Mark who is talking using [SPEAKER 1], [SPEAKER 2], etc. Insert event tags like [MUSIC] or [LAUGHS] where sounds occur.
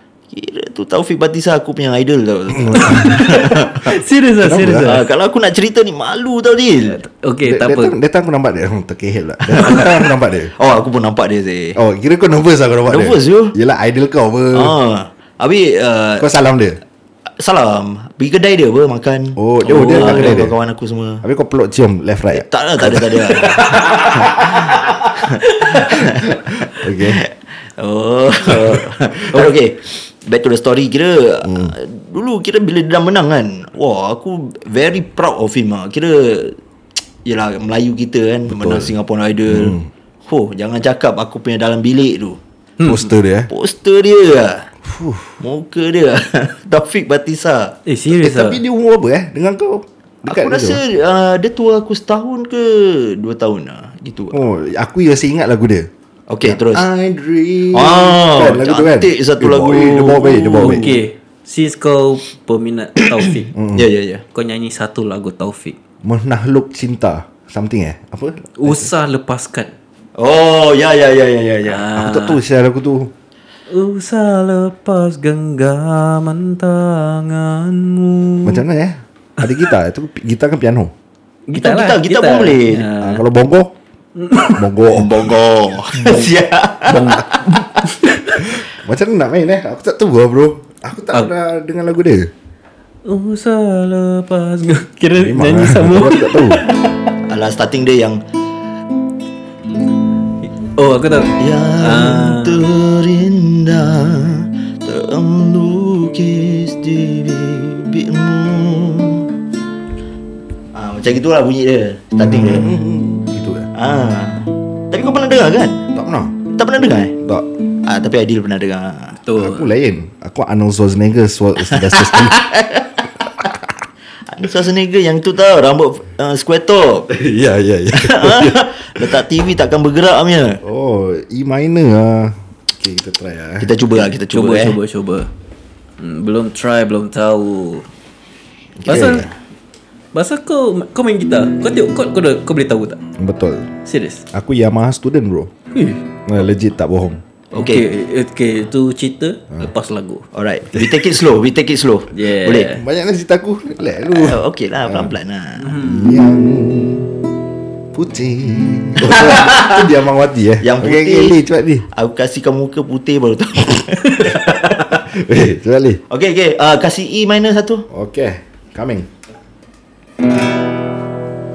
[SPEAKER 1] Kira tu Taufik Batisah aku punya
[SPEAKER 2] [COUGHS]
[SPEAKER 1] idol tau
[SPEAKER 3] [LAUGHS] serius lah, serius lah.
[SPEAKER 1] Ah, Kalau aku nak cerita ni malu
[SPEAKER 2] Ya,
[SPEAKER 1] tau Dil
[SPEAKER 3] Okay,
[SPEAKER 2] That-
[SPEAKER 3] tak
[SPEAKER 2] that
[SPEAKER 3] apa.
[SPEAKER 2] time- That time aku nampak dia. [LAUGHS] Hmm, terkehel lah. That that time aku nampak dia.
[SPEAKER 1] Oh aku pun nampak dia sih
[SPEAKER 2] Oh kira kau nervous lah kau nampak dia.
[SPEAKER 1] Eh. Nervous, you.
[SPEAKER 2] Yelah idol kau apa.
[SPEAKER 1] Ah, Habis uh,
[SPEAKER 2] Kau salam dia.
[SPEAKER 1] Salam Pergi kedai dia apa makan
[SPEAKER 2] Oh, dia- oh, dia kat kedai dia?
[SPEAKER 1] Kawan aku semua
[SPEAKER 2] Habis kau peluk cium left right.
[SPEAKER 1] Tak lah tak ada tak ada
[SPEAKER 2] Okay.
[SPEAKER 1] [LAUGHS] Oh, oh. Okay Back to the story Kira hmm. Dulu kira bila dia dah menang kan Wah aku Very proud of him lah Kira Yelah Melayu kita kan Betul. Menang Singapore Idol hmm. Oh jangan cakap Aku punya dalam bilik tu
[SPEAKER 2] Poster dia eh.
[SPEAKER 1] Poster dia lah Muka dia ah. [LAUGHS] Taufik Batisa
[SPEAKER 3] Eh,
[SPEAKER 2] eh
[SPEAKER 3] serius lah.
[SPEAKER 2] tapi dia umur apa eh? Dengan kau? Dekat
[SPEAKER 1] Aku
[SPEAKER 2] ke
[SPEAKER 1] rasa
[SPEAKER 2] tu?
[SPEAKER 1] uh, Dia tua aku setahun ke Dua tahun lah Gitu
[SPEAKER 2] Oh, aku masih ingat lagu dia.
[SPEAKER 1] Okay terus
[SPEAKER 2] I dream.
[SPEAKER 1] Ah,
[SPEAKER 2] Kan, lagu tu kan?
[SPEAKER 1] cantik satu
[SPEAKER 2] Dia
[SPEAKER 1] lagu.
[SPEAKER 2] bawa- eh, Dia bawa baik, dia bawa baik.
[SPEAKER 3] Okay. Since kau peminat [COUGHS] Taufik,
[SPEAKER 1] Ya ya ya
[SPEAKER 3] kau nyanyi satu lagu Taufik.
[SPEAKER 2] Menahluk cinta Something eh Apa
[SPEAKER 3] Usah lepaskan.
[SPEAKER 1] Oh ya ya ya ya ya ya
[SPEAKER 2] Aku tak tahu siapa aku tu
[SPEAKER 3] Usah lepas genggaman tanganmu.
[SPEAKER 2] Macam mana eh Ada gitar Itu gitar kan piano
[SPEAKER 1] Gitar,
[SPEAKER 3] lah,
[SPEAKER 1] gitar, gitar pun boleh.
[SPEAKER 3] Ya.
[SPEAKER 2] ha, Kalau bongo Bongo
[SPEAKER 1] Ah, Bongo [LAUGHS] Siap
[SPEAKER 2] Macam mana nak main eh Aku tak tahu lah bro Aku
[SPEAKER 1] Ah.
[SPEAKER 2] tak pernah dengar lagu dia
[SPEAKER 3] Usah lepas geng- [LAUGHS] Kira
[SPEAKER 2] Memang
[SPEAKER 3] nyanyi
[SPEAKER 2] lah.
[SPEAKER 3] sama
[SPEAKER 2] Aku tak tahu
[SPEAKER 1] Alah starting dia yang
[SPEAKER 3] Oh aku tahu
[SPEAKER 1] Yang terindah Terlukis di bibirmu ah, Macam gitulah bunyi dia Starting dia
[SPEAKER 2] Gitu lah
[SPEAKER 1] ah. Tapi kau pernah dengar kan?
[SPEAKER 2] Tak pernah
[SPEAKER 1] Tak pernah dengar eh?
[SPEAKER 2] Tak
[SPEAKER 1] Ah, tapi Adil pernah dengar
[SPEAKER 3] Betul
[SPEAKER 2] Aku lain Aku Arnold Schwarzenegger Swar- Schwarzenegger
[SPEAKER 1] Ada Schwarzenegger yang tu tau Rambut uh, square [LAUGHS] top
[SPEAKER 2] [LAUGHS] Ya ya ya
[SPEAKER 1] Letak TV takkan bergerak punya
[SPEAKER 2] Oh E minor lah Okay kita try lah eh.
[SPEAKER 1] Kita cuba lah Kita
[SPEAKER 3] Cuba
[SPEAKER 1] cuba, eh.
[SPEAKER 3] cuba cuba hmm, Belum try belum tahu Pasal Pasal kau Kau main gitar Kau tengok kau, kau, dah, kau boleh tahu tak
[SPEAKER 2] Betul
[SPEAKER 3] Serius
[SPEAKER 2] Aku Yamaha student bro
[SPEAKER 3] Eh.
[SPEAKER 2] Nah, Legit tak bohong
[SPEAKER 3] Okay Okay, okay. eh, Itu cerita Lepas lagu
[SPEAKER 1] Alright We take it slow We take it slow
[SPEAKER 3] Yeah.
[SPEAKER 1] Boleh
[SPEAKER 2] Banyaklah cerita aku Relax dulu
[SPEAKER 3] Mm-hmm.
[SPEAKER 1] Oh, okay lah pelan-pelan lah
[SPEAKER 2] Yang putih
[SPEAKER 1] [LAUGHS]
[SPEAKER 2] Itu dia Amang Wati eh
[SPEAKER 1] Yang
[SPEAKER 2] Okey,
[SPEAKER 1] putih
[SPEAKER 2] okey, Lee cepat Lee
[SPEAKER 1] Aku kasih kau muka putih baru tahu [LAUGHS]
[SPEAKER 2] Weh, Eh, Cepat Lee
[SPEAKER 1] Okay okay uh, Kasih E minor satu
[SPEAKER 2] Okay
[SPEAKER 1] [LAUGHS]
[SPEAKER 2] Coming